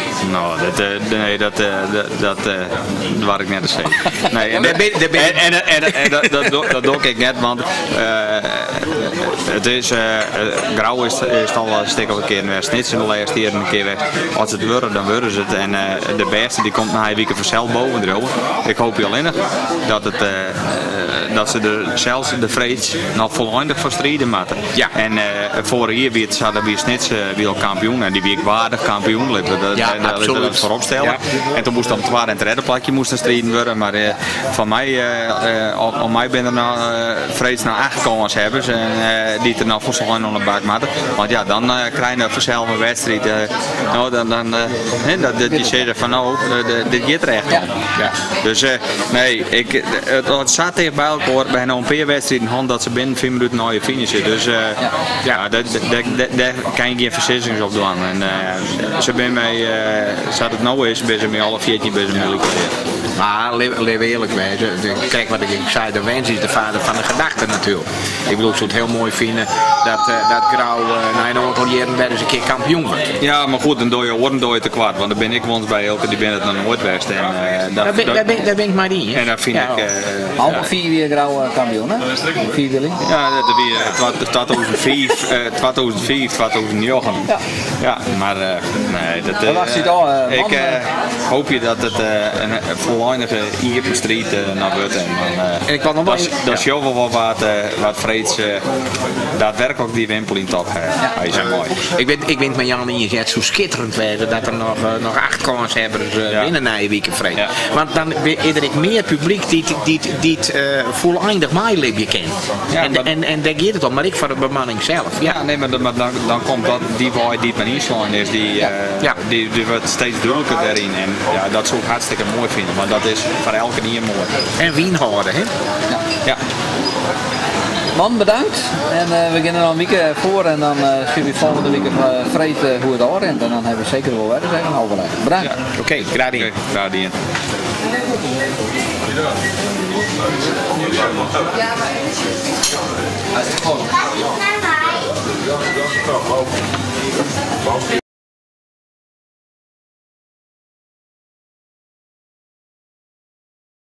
nou, dat, eh, nee, dat, eh, dat, eh, waar ik net eens zei. Nee, en, en, en, en, en dat, dat, doe- dat doe ik net, want eh, het is, eh, eh, grauw is, is al een stuk of een keer in de laatste jaren een keer weg. Als het worden, dan worden ze het. En eh, de beste die komt na een week vanzelf boven drogen. Ik hoop je alleen nog dat, het, eh, eh, dat ze er zelfs de vrees nog volledig voor strijden moeten. Ja. En vorig jaar het zat, dat wie Snits uh, kampioen en die wie ik waardig kampioen. Dat, dat, Ja, dat- absoluut. dat. Ja. En toen moest dan het waar en het redde plakje moesten strijden worden. Maar van mij, om, mij ben er nou vrees naar kans hebben ze en die er nou zo'n aan de bak maken. Want ja, dan eh krijg je vanzelf een wedstrijd. Nou, dan, dan eh, hè, dat, dat je zegt van nou, de- dit gaat er echt om. Ja. Dus eh, nee, ik, eh, het, het staat tegen bij elkaar bij een OMP-wedstrijd in hand dat ze binnen 4 minuten naar je finishen. Dus eh, ja, daar daar- daar- daar kan je geen beslissingen op doen. En eh, ze ben mij, eh, zoals het nou is, ben ze met alle 14 bezig met elkaar. Maar leef eerlijk wezen. De- Kijk wat ik zei, de wens is de vader van de gedachte natuurlijk. Ik bedoel, ik zou het heel mooi vinden dat, eh, dat Grauw eh, na een aantal jaren weer eens een keer kampioen wordt. Ja, maar goed, dan doe je oren doe je te kwaad, want dan ben ik wel eens bij elke die ben het nog nooit geweest. En, eh, dat, Daar ben, dat- daar, ben, daar ben ik maar in. en dat vind Ja. ik. eh, Al ja. vier weer grauwe kampioen, hè? Vierwieling. Ja, dat is weer eh, twa- 2005, eh, 2005, 2009. Ja. Ja, maar eh, nee, dat, Maar wacht, zit al, eh, ik eh, eh. hoop je dat het eh, een, volledige Ierpenstrijd uh, naar wordt. En, dan, eh, En ik wil nog wel dat is- dat wel wat, eh, wat vreeds eh, daadwerkelijk die wimpel in top heeft. Hij is mooi. Ik ben, ik ben het met Jan in zet zo schitterend werden dat er nog, eh, nog acht kanshebbers uh, Ja. binnen na je week vrij. Ja. Want dan is er meer publiek die, die, die, die uh, volledig maailibje kent. Ja, en, maar- en, en daar gaat het om, maar ik voor de bemanning zelf. Ja. Ja, nee, maar, dan, dan, dan komt dat die waai die men inslaan is, die, eh, Ja. die, die wordt steeds duidelijker daarin. En ja, dat zou ik hartstikke mooi vinden, want dat is voor elke nier mooi. En wien houden, hè? Ja. Man, bedankt. En uh, we beginnen dan een week voor en dan uh, zien we volgende week uh, uh, hoe het al En dan hebben we zeker wel verder zeggen. Overleg. Bedankt. Ja. Oké, okay, graag.